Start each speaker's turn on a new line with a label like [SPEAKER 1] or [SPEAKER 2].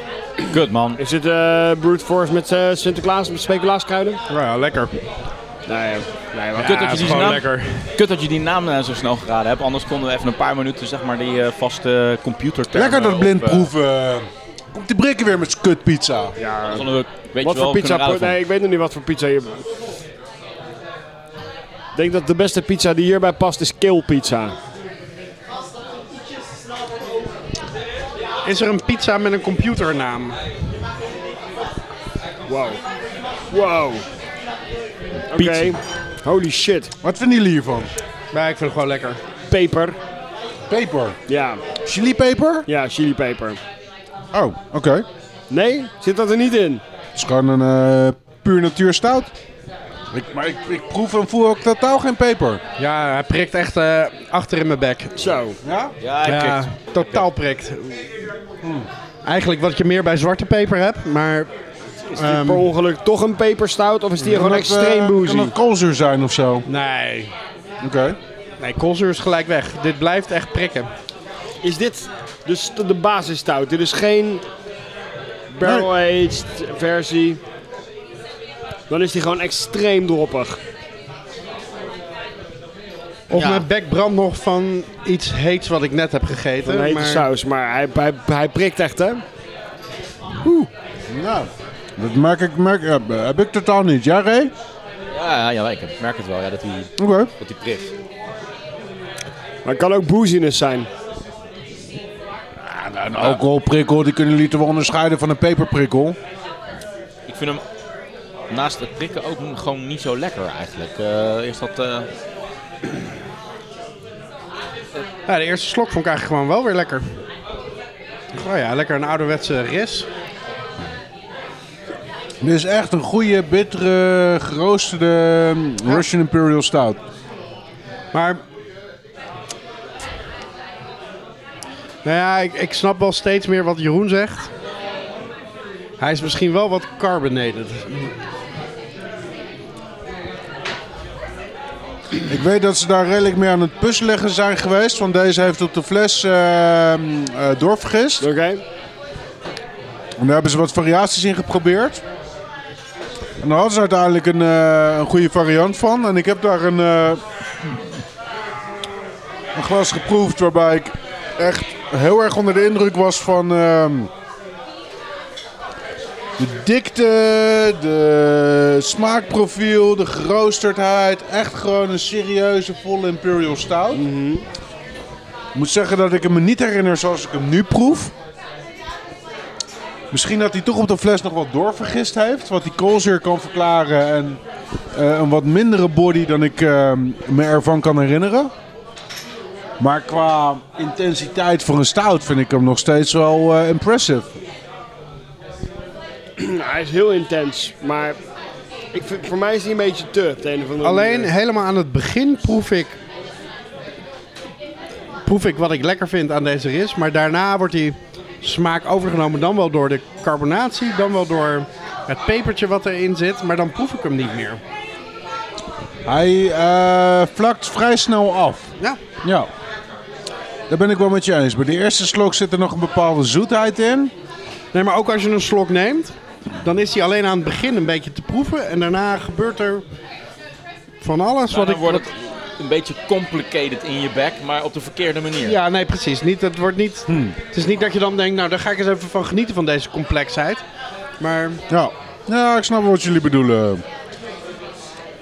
[SPEAKER 1] Kut, man.
[SPEAKER 2] Is dit eh, Brute Force met eh, Sinterklaas, met speculaaskruiden?
[SPEAKER 3] Ja, lekker.
[SPEAKER 2] Nee, nee, wat
[SPEAKER 1] Kut dat, je die naam,
[SPEAKER 3] lekker.
[SPEAKER 1] kut dat je die naam eh, zo snel geraden hebt. Anders konden we even een paar minuten zeg maar, die eh, vaste computer
[SPEAKER 4] Lekker dat blind proeven. Komt die brikken weer met zijn kutpizza.
[SPEAKER 2] eh, Ja,
[SPEAKER 1] we, weet
[SPEAKER 2] Wat
[SPEAKER 1] je wel,
[SPEAKER 2] voor pizza?
[SPEAKER 1] kunnen raden
[SPEAKER 2] pro- Nee, ik weet nog niet wat voor pizza je. Ik denk dat de beste pizza die hierbij past is kale pizza.
[SPEAKER 3] Is er een pizza met een computernaam?
[SPEAKER 2] Wow. Wow. Oké. Holy shit.
[SPEAKER 4] Wat vinden jullie hiervan?
[SPEAKER 3] Ja, ik vind het gewoon lekker.
[SPEAKER 2] Peper.
[SPEAKER 4] Peper.
[SPEAKER 2] Ja.
[SPEAKER 4] Chilipeper?
[SPEAKER 2] Ja, chilipeper.
[SPEAKER 4] Oh, oké.
[SPEAKER 2] Nee? Zit dat er niet in?
[SPEAKER 4] Het is gewoon een eh, puur natuurstout. Ik, maar ik, ik proef en voel ook totaal geen peper.
[SPEAKER 3] Ja, hij prikt echt eh, achter in mijn bek.
[SPEAKER 2] Zo.
[SPEAKER 4] Ja?
[SPEAKER 1] Ja, ik
[SPEAKER 3] Ja,
[SPEAKER 1] kijk.
[SPEAKER 3] totaal prikt. Eigenlijk wat je meer bij zwarte peper hebt, maar
[SPEAKER 2] Is die per ongeluk toch een peperstout of is die gewoon extreem
[SPEAKER 4] Kan
[SPEAKER 2] boozy?
[SPEAKER 4] dat koolzuur zijn of zo?
[SPEAKER 3] nee.
[SPEAKER 4] Oké.
[SPEAKER 3] Nee, koolzuur is gelijk weg. Dit blijft echt prikken.
[SPEAKER 2] Is dit dus de basisstout? Dit is geen barrel-aged versie. Dan is die gewoon extreem droppig.
[SPEAKER 3] Of
[SPEAKER 2] Ja.
[SPEAKER 3] mijn bek brandt nog van iets heets wat ik net heb gegeten.
[SPEAKER 2] Een hete
[SPEAKER 3] maar
[SPEAKER 2] saus, maar hij, hij, hij prikt echt, hè?
[SPEAKER 4] Nou, dat merk ik, merk, heb, heb ik totaal niet. Ja, Ray?
[SPEAKER 1] Ja, ja, ik merk het wel ja, dat hij
[SPEAKER 4] Oké.
[SPEAKER 1] dat die prikt.
[SPEAKER 2] Maar het kan ook booziness zijn.
[SPEAKER 4] Een alcoholprikkel, die kunnen jullie toch wel onderscheiden van een peperprikkel?
[SPEAKER 1] Ik vind hem naast het prikken ook n- gewoon niet zo lekker eigenlijk. Eh is dat... eh,
[SPEAKER 3] Ja, de eerste slok vond ik eigenlijk gewoon wel weer lekker. Oh ja, lekker een ouderwetse ris.
[SPEAKER 4] Dit is echt een goede, bittere, geroosterde mm, Russian Imperial Stout.
[SPEAKER 3] Maar. Nou ja, ik, ik snap wel steeds meer wat Jeroen zegt. Hij is misschien wel wat carbonated.
[SPEAKER 4] Ik weet dat ze daar redelijk mee aan het puzzelen zijn geweest. Want deze heeft op de fles eh, eh, doorvergist.
[SPEAKER 2] Oké.
[SPEAKER 4] En daar hebben ze wat variaties in geprobeerd. En daar hadden ze uiteindelijk een, eh, een goede variant van. En ik heb daar een, eh, een glas geproefd waarbij ik echt heel erg onder de indruk was van ehm, de dikte, de smaakprofiel, de geroosterdheid. Echt gewoon een serieuze volle Imperial Stout. Ik moet zeggen dat ik hem me niet herinner zoals ik hem nu proef. Misschien dat hij toch op de fles nog wat doorvergist heeft. Wat die koolzuur kan verklaren. En eh, een wat mindere body dan ik eh, me ervan kan herinneren. Maar qua intensiteit voor een stout vind ik hem nog steeds wel eh, impressive.
[SPEAKER 2] Nou, hij is heel intens, maar ik vind, voor mij is hij een beetje te op de een of andere
[SPEAKER 3] Alleen
[SPEAKER 2] manier.
[SPEAKER 3] helemaal aan het begin proef ik. Proef ik wat ik lekker vind aan deze ris. Maar daarna wordt die smaak overgenomen. Dan wel door de carbonatie. Dan wel door het pepertje wat erin zit. Maar dan proef ik hem niet meer.
[SPEAKER 4] Hij eh, vlakt vrij snel af.
[SPEAKER 3] Ja.
[SPEAKER 4] Ja. Daar ben ik wel met je eens. Bij de eerste slok zit er nog een bepaalde zoetheid in.
[SPEAKER 3] Nee, maar ook als je een slok neemt. Dan is die alleen aan het begin een beetje te proeven. En daarna gebeurt er van alles
[SPEAKER 1] Nou, Dan
[SPEAKER 3] wat ik...
[SPEAKER 1] wordt het een beetje complicated in je bek, maar op de verkeerde manier.
[SPEAKER 3] Ja, nee, precies. Niet, het, wordt niet, het is niet dat je dan denkt, nou, daar ga ik eens even van genieten van deze complexheid. Maar
[SPEAKER 4] Ja. Ja, ik snap wat jullie bedoelen.